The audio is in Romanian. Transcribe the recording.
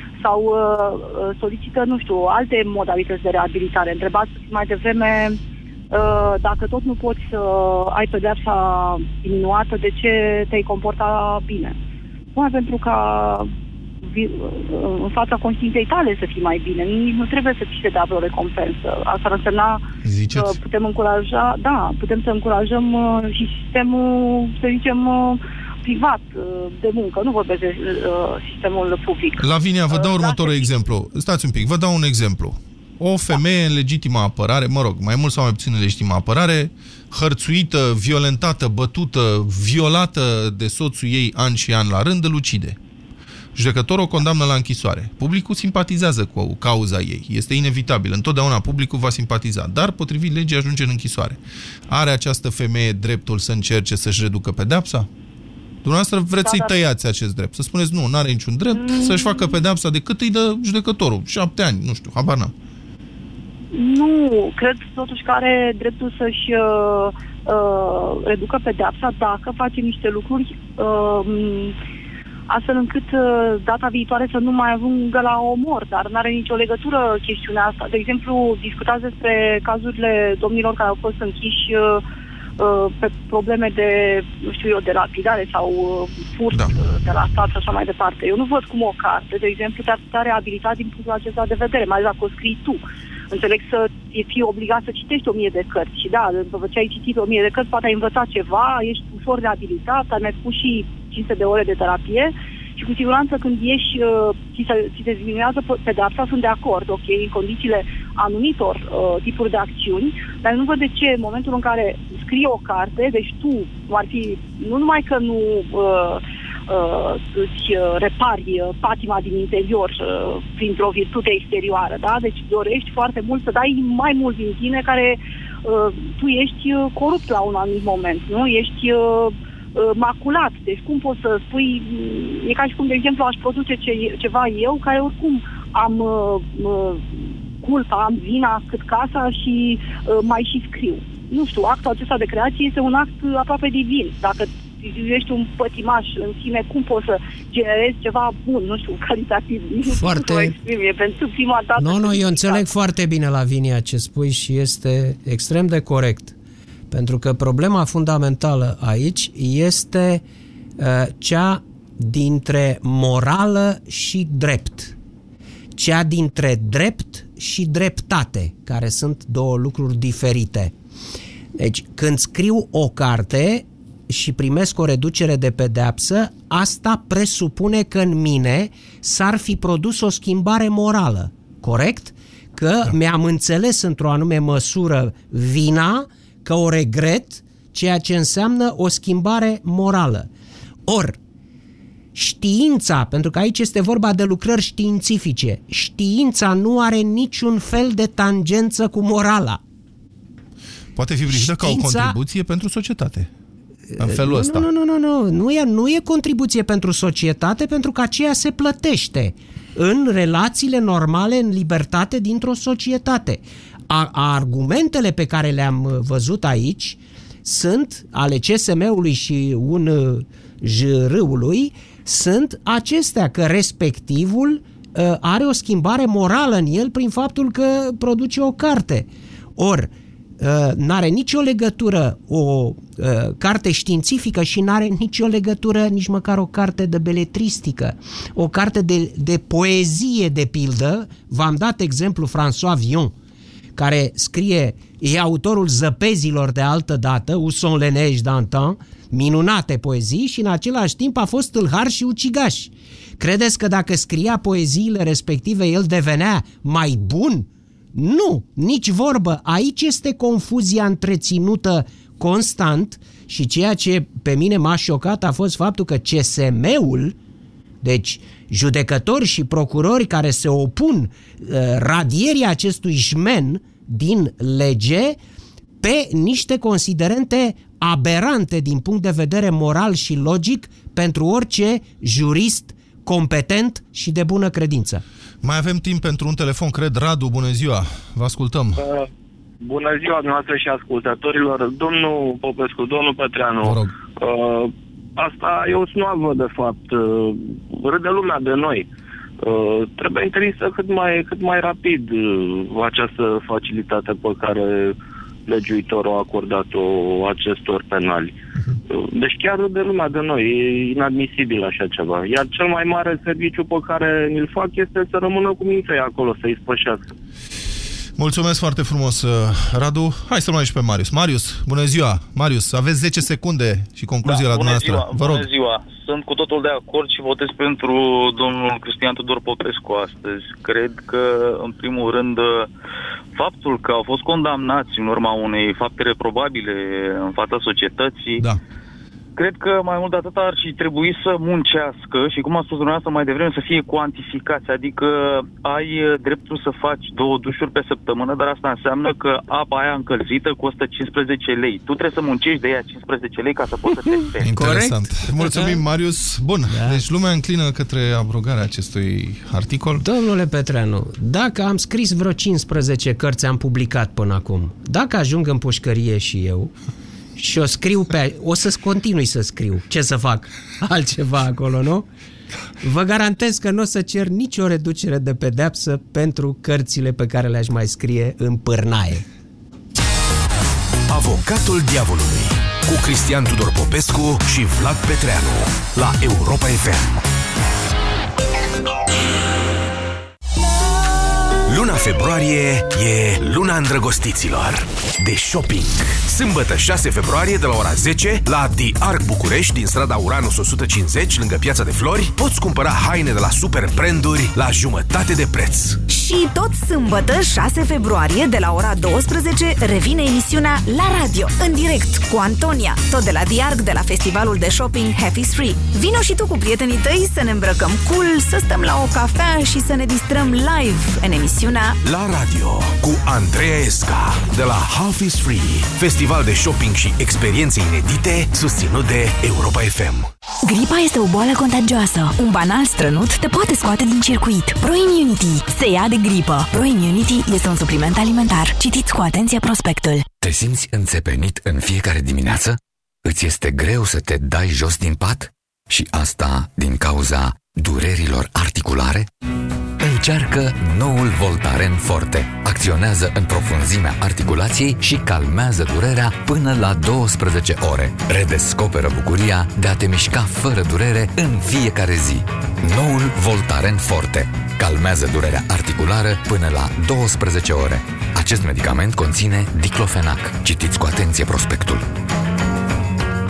sau uh, uh, solicită, nu știu, alte modalități de reabilitare. Întrebați mai devreme uh, dacă tot nu poți să ai pedeapsa diminuată, de ce te-ai comporta bine? Numai pentru ca vi- în fața conștiinței tale să fii mai bine. Nici nu trebuie să ți se dea vreo recompensă. Asta ar însemna Ziceți? că putem încuraja, da, putem să încurajăm uh, și sistemul, să zicem, uh, privat uh, de muncă. Nu vorbesc de uh, sistemul public. Lavinia, vă dau Uh, următorul exemplu. Stați un pic, vă dau un exemplu. O femeie în legitimă apărare, mă rog, mai mult sau mai puțin în legitimă apărare, hărțuită, violentată, bătută, violată de soțul ei an și an la rând, îl ucide. Judecătorul o condamnă la închisoare. Publicul simpatizează cu cauza ei. Este inevitabil. Întotdeauna publicul va simpatiza. Dar, potrivit legii, ajunge în închisoare. Are această femeie dreptul să încerce să-și reducă pedepsa? Dumneavoastră vreți Da, să-i dar- tăiați acest drept. Să spuneți, nu, nu are niciun drept să-și facă pedepsa decât îi dă judecătorul. Șapte ani, nu știu, habar n-am. Nu, cred totuși că are dreptul să-și uh, uh, reducă pedeapsa dacă face niște lucruri uh, astfel încât uh, data viitoare să nu mai ajungă la omor, dar nu are nicio legătură chestiunea asta. De exemplu, discutați despre cazurile domnilor care au fost închiși uh, uh, pe probleme de, nu știu eu, de lapidare sau uh, furt Da. uh, de la stat și așa mai departe. Eu nu văd cum o carte, de exemplu, te-ar putea reabilita din punctul acesta de vedere, mai ales dacă o scrii tu. Înțeleg să fii obligat să citești o mie de cărți și da, după ce ai citit o mie de cărți, poate ai învățat ceva, ești ușor reabilitat, ai mai spus și 500 de ore de terapie și cu siguranță când ieși, uh, ți se, ți se diminuează pe- pedepsa, sunt de acord, ok, în condițiile anumitor uh, tipuri de acțiuni, dar nu văd de ce în momentul în care scrii o carte, deci tu ar fi, nu numai că nu uh, uh, îți uh, repari uh, patima din interior uh, printr-o virtute exterioară, da? Deci dorești foarte mult să dai mai mult din tine care uh, tu ești uh, corupt la un anumit moment, nu? Ești uh, uh, maculat. Deci cum poți să spui, mm, e ca și cum, de exemplu, aș produce ce, ceva eu, care oricum am uh, uh, culpa, am vina cât casa și uh, mai și scriu. Nu știu, actul acesta de creație este un act uh, aproape divin. Dacă ești un pătimaș în sine, cum poți să generezi ceva bun, nu știu, calitativ. Nici nu știu Foarte- cum să o exprim, e pentru prima dată. Nu, nu, eu când- înțeleg foarte bine, Lavinia, ce spui și este extrem de corect. Pentru că problema fundamentală aici este uh, cea dintre morală și drept. Cea dintre drept și dreptate, care sunt două lucruri diferite. Deci, când scriu o carte și primesc o reducere de pedeapsă, asta presupune că în mine s-ar fi produs o schimbare morală, corect? că da. mi-am înțeles într-o anume măsură vina, că o regret, ceea ce înseamnă o schimbare morală. Or, știința, pentru că aici este vorba de lucrări științifice, știința nu are niciun fel de tangență cu morala. Poate fi privită Știința... ca o contribuție pentru societate. În felul ăsta. Nu, nu, nu, nu, nu. E, nu e contribuție pentru societate, pentru că aceea se plătește în relațiile normale, în libertate dintr-o societate. A, argumentele pe care le-am uh, văzut aici sunt ale CSM-ului și un uh, jrâului, sunt acestea că respectivul uh, are o schimbare morală în el prin faptul că produce o carte. Or, uh, n-are nicio legătură o uh, carte științifică și n-are nicio legătură nici măcar o carte de beletristică. O carte de, de poezie, de pildă, v-am dat exemplu François Vion, care scrie, e autorul zăpezilor de altă dată, Où sont les neiges d'antan, minunate poezii și în același timp a fost tâlhar și ucigaș. Credeți că dacă scria poeziile respective el devenea mai bun? Nu, nici vorbă. Aici este confuzia întreținută constant și ceea ce pe mine m-a șocat a fost faptul că CSM-ul, deci judecători și procurori care se opun uh, radierii acestui jmen din lege pe niște considerente aberante din punct de vedere moral și logic pentru orice jurist competent și de bună credință. Mai avem timp pentru un telefon, cred. Radu, bună ziua! Vă ascultăm! Uh, bună ziua noastră și ascultătorilor! Domnul Popescu, domnul Petreanu, Vă rog. Uh, asta e o snoavă, de fapt. Uh, râde lumea de noi. Uh, trebuie interisă cât mai, cât mai rapid uh, această facilitate pe care legiuitorul a acordat-o acestor penali. Deci chiar de lumea de noi, e inadmisibil așa ceva. Iar cel mai mare serviciu pe care îl fac este să rămână cu minței acolo, să-i spășească. Mulțumesc foarte frumos, uh, Radu. Hai să mai și pe Marius. Marius, bună ziua. Marius, aveți 10 secunde și concluzie da, la bună dumneavoastră. Ziua, Vă rog. Bună ziua. Sunt cu totul de acord și votez pentru domnul Cristian Tudor Popescu astăzi. Cred că, în primul rând, faptul că au fost condamnați în urma unei fapte reprobabile în fața societății da cred că mai mult de atât ar și trebui să muncească și, cum a spus dumneavoastră mai devreme, să fie cuantificați. Adică ai dreptul să faci două dușuri pe săptămână, dar asta înseamnă că apa aia încălzită costă 15 lei. Tu trebuie să muncești de ea 15 lei ca să poți să te speri. Interesant. Mulțumim, Marius. Bun, da. deci lumea înclină către abrogarea acestui articol. Domnule Petreanu, dacă am scris vreo 15 cărți, am publicat până acum, dacă ajung în pușcărie și eu, și o scriu pe... O să continui să scriu. Ce să fac? Altceva acolo, nu? Vă garantez că nu o să cer nicio reducere de pedeapsă pentru cărțile pe care le-aș mai scrie în pârnaie. Avocatul diavolului cu Cristian Tudor Popescu și Vlad Petreanu la Europa FM. Luna februarie e luna îndrăgostiților. De shopping. Sâmbătă 6 februarie de la ora 10 la The Arc București din strada Uranus 150 lângă Piața de Flori poți cumpăra haine de la super branduri la jumătate de preț. Și tot sâmbătă, 6 februarie, de la ora 12, revine emisiunea La Radio, în direct cu Antonia, tot de la The Arc, de la festivalul de shopping Happy Free. Vino și tu cu prietenii tăi să ne îmbrăcăm cool, să stăm la o cafea și să ne distrăm live în emisiunea La radio cu Andreea Esca de la Half is Free, festival de shopping și experiențe inedite susținut de Europa FM. Gripa este o boală contagioasă. Un banal strănut te poate scoate din circuit. ProImmunity. Se ia de gripă. ProImmunity este un supliment alimentar. Citiți cu atenție prospectul. Te simți înțepenit în fiecare dimineață? Îți este greu să te dai jos din pat? Și asta din cauza durerilor articulare? Încearcă noul Voltaren Forte. Acționează în profunzimea articulației și calmează durerea până la 12 ore. Redescoperă bucuria de a te mișca fără durere în fiecare zi. Noul Voltaren Forte. Calmează durerea articulară până la 12 ore. Acest medicament conține diclofenac. Citiți cu atenție prospectul.